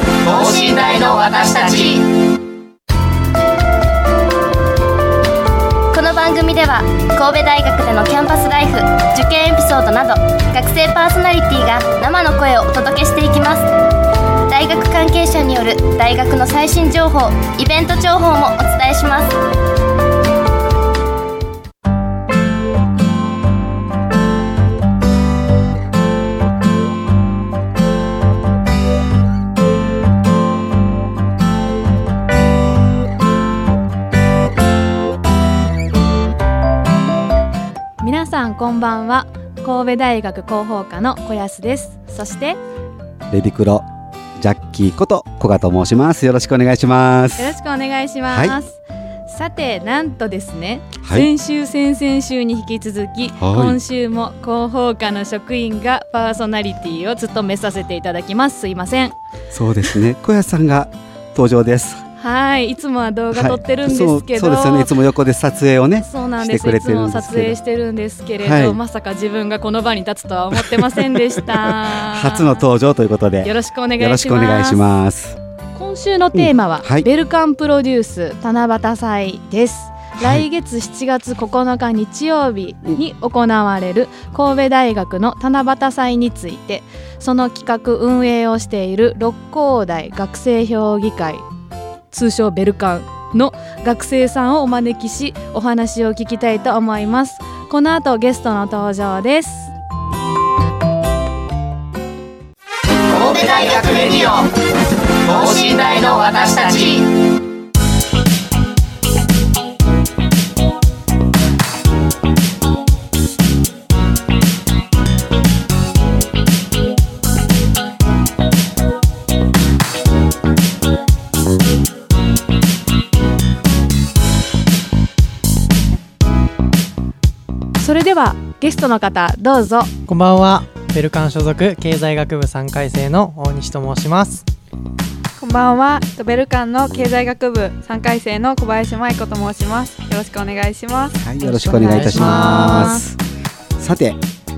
等身大の私たちこの番組では神戸大学でのキャンパスライフ受験エピソードなど学生パーソナリティが生の声をお届けしていきます大学関係者による大学の最新情報イベント情報もお伝えします皆さんこんばんは神戸大学広報課の小安ですそしてよレディクロジャッキーこと古賀と申します。よろしくお願いします。ろしくお願いします、さてなんとですね、はい。先週先々週に引き続き、はい今週も広報課の職員がパーソナリティを務めさせていただきますすいませんそうですね。小安さんが登場です。はいいつもは動画はい撮ってるんですけど、そう。そうですよね。いつも横で撮影をね。そうなんですしてくれてるんいでつもすけど撮影してるんですけれど、はいまさか自分がこの場に立つとは思ってませんでした 初の登場ということで。よろしくお願いしますよろしくお願いします。今週のテーマは、うんはいベルカンプロデュース七夕祭です、はい来月7月9日日曜日に行われる神戸大学の七夕祭についてその企画運営をしている六甲台学生評議会通称ベルカンの学生さんをお招きしお話を聞きたいと思いますこの後ゲストの登場です神戸大学レディオ等身大の私たちそれではゲストの方どうぞこんばんは。ベルカン所属経済学部3回生の大西と申します。こんばんは。えっとベルカンの経済学部3回生の小林舞子と申します。よろしくお願いします。はい。よろしくお願いいたします。さて、